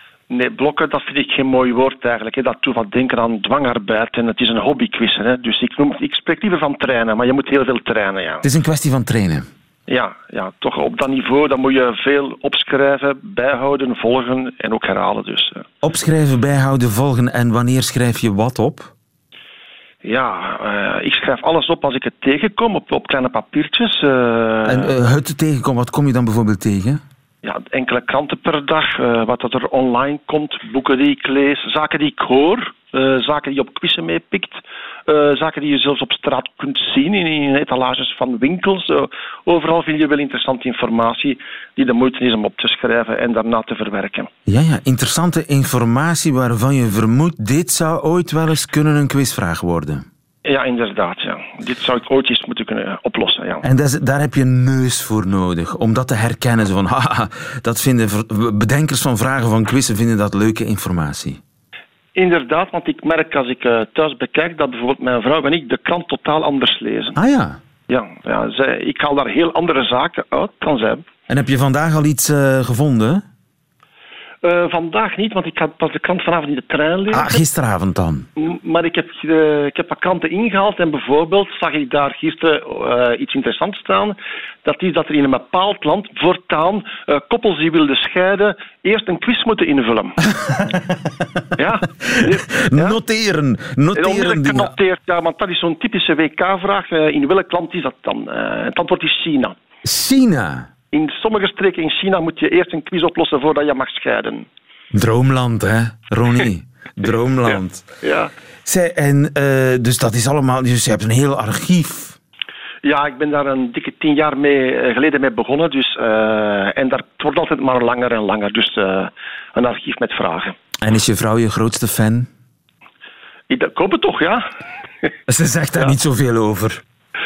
Nee, blokken, dat vind ik geen mooi woord eigenlijk. Hè. Dat doet wat denken aan dwangarbeid en het is een hobbyquizzen. Hè. Dus ik, noem, ik spreek liever van trainen, maar je moet heel veel trainen, ja. Het is een kwestie van trainen. Ja, ja, toch op dat niveau dan moet je veel opschrijven, bijhouden, volgen en ook herhalen. Dus. Opschrijven, bijhouden, volgen en wanneer schrijf je wat op? Ja, uh, ik schrijf alles op als ik het tegenkom, op, op kleine papiertjes. Uh... En uh, het tegenkom, wat kom je dan bijvoorbeeld tegen? Ja, enkele kranten per dag, wat er online komt, boeken die ik lees, zaken die ik hoor, zaken die je op quizzen meepikt, zaken die je zelfs op straat kunt zien in, in etalages van winkels. overal vind je wel interessante informatie die de moeite is om op te schrijven en daarna te verwerken. Ja, ja, interessante informatie waarvan je vermoedt, dit zou ooit wel eens kunnen een quizvraag worden. Ja, inderdaad. Ja. Dit zou ik ooit eens moeten kunnen oplossen. Ja. En dat, daar heb je een neus voor nodig, om dat te herkennen. Van, haha, dat vinden bedenkers van vragen van quizzen vinden dat leuke informatie. Inderdaad, want ik merk als ik uh, thuis bekijk dat bijvoorbeeld mijn vrouw en ik de krant totaal anders lezen. Ah ja? Ja, ja zij, ik haal daar heel andere zaken uit dan zij. En heb je vandaag al iets uh, gevonden? Uh, vandaag niet, want ik had pas de krant vanavond in de trein lezen. Ah, gisteravond dan? Maar ik heb, uh, ik heb wat kranten ingehaald en bijvoorbeeld zag ik daar gisteren uh, iets interessants staan. Dat is dat er in een bepaald land voortaan koppels die wilden scheiden eerst een quiz moeten invullen. ja. ja. Noteren. Noteren genoteerd, ja, want dat is zo'n typische WK-vraag. in welk land is dat dan? het antwoord is China. China? In sommige streken in China moet je eerst een quiz oplossen voordat je mag scheiden. Droomland, hè, Ronnie? Droomland. Ja. ja. Zij, en, uh, dus dat is allemaal... Dus je hebt een heel archief. Ja, ik ben daar een dikke tien jaar mee, geleden mee begonnen. Dus, uh, en dat wordt altijd maar langer en langer. Dus uh, een archief met vragen. En is je vrouw je grootste fan? Ik hoop het toch, ja. Ze zegt daar ja. niet zoveel over.